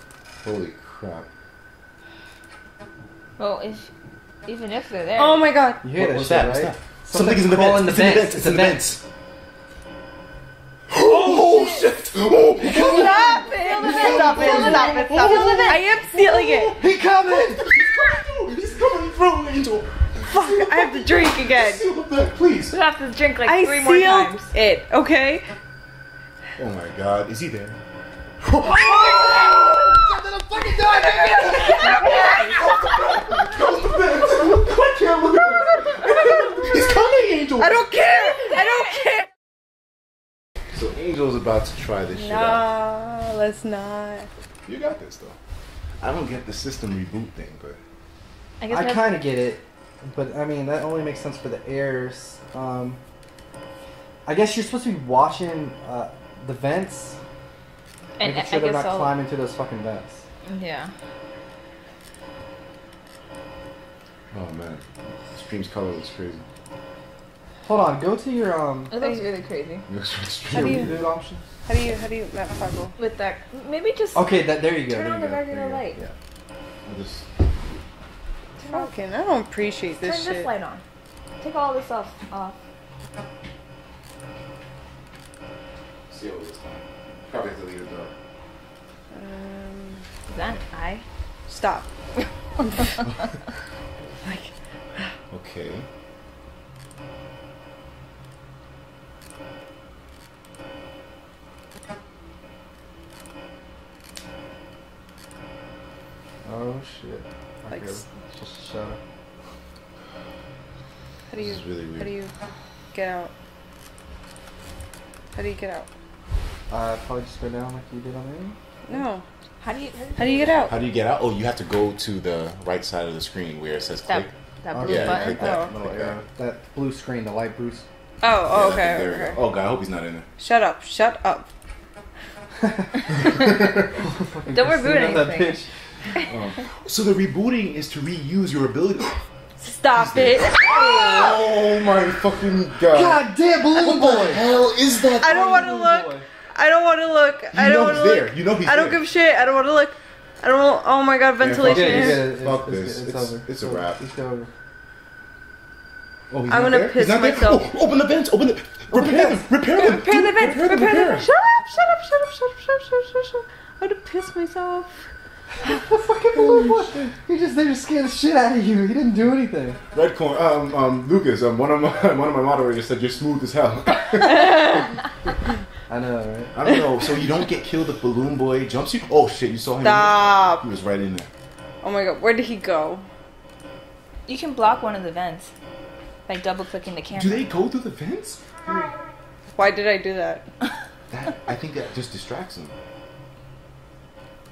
Holy crap. Well, if even if they're there. Oh my god. You hear What- that shit, right? that? Something's in the vents. It's in the vents. vents. It's in the vents. vents. Oh shit! Oh, he coming! Stop it! Stop it! Stop it! Stop it! I am stealing it. Oh, he coming! He's coming through! He's coming through, Angel! Fuck! I have to drink again. Seal the please! We have to drink like I three more times. it. Okay. Oh my god, is he there? He's coming, Angel! I don't care. I don't care. So Angel's about to try this shit out. No, let's not. You got this though. I don't get the system reboot thing, but I I kind of get it, but I mean that only makes sense for the airs. Um, I guess you're supposed to be watching uh, the vents, and making I they're not I'll- climbing through those fucking vents. Yeah. oh man, stream's color looks crazy. Hold on, go to your um It looks really crazy. How your do you- reboot option. How do you? How do you? That toggle. With that, maybe just Okay, that there you go. turn there on the go, regular there you go. light. Yeah. I'll just Turn, on, Fucking, I don't appreciate this. turn this this shit. light on. Take all this off. Off. see what this time. Probably have to leave it though. Um, Is that an eye? stop. like, Okay. Oh shit! Like Okay, s- it's just a shadow. how do you? This is really How do you get out? How do you get out? Uh, probably just go down like you did on me. No. How do you? How do you get out? How do you get out? Oh, you have to go to the right side of the screen where it says That click. that Okay. blue Yeah, button. click that. Oh. Little Click arrow. That blue screen, the light boost. Oh, oh Yeah, okay, there we okay. go. Oh god, I hope he's not in there. Shut up. Shut up. Don't reboot Seen that anything. bitch. So the rebooting is to reuse your ability. Stop it. Oh my fucking god! God damn, balloon What the boy! hell is that? I don't want to look. I don't want to look. I don't want to look. You know he's I don't there. give a shit. I don't want to look. I don't. Want, oh my god, ventilation. Yeah, it. you is- get it. It's, Fuck it's, this. It's, It's- over. it's a wrap. It's over. Oh, he's I'm gonna there? piss He's myself. Oh, open the vents. Open the. Repair them. Repair them. Repair the vents. Repair them. Repair the Repair vents. them. Shut up. Shut up. Shut up. Shut up. Shut up. Shut up. Shut up. Shut up. I'm gonna piss myself. The fucking balloon boy! He just they just scared the shit out of you. He didn't do anything. Red corn. Um, um, Lucas. Um, one of my one of my moderators said you're smooth as hell. I know, right? I don't know. So you don't get killed if Balloon Boy jumps you? Oh shit! You saw him. Stop. He was right in there. Oh my god, where did he go? You can block one of the vents by double clicking the camera. Do they go through the vents? Why did I do that? That I think that just distracts them.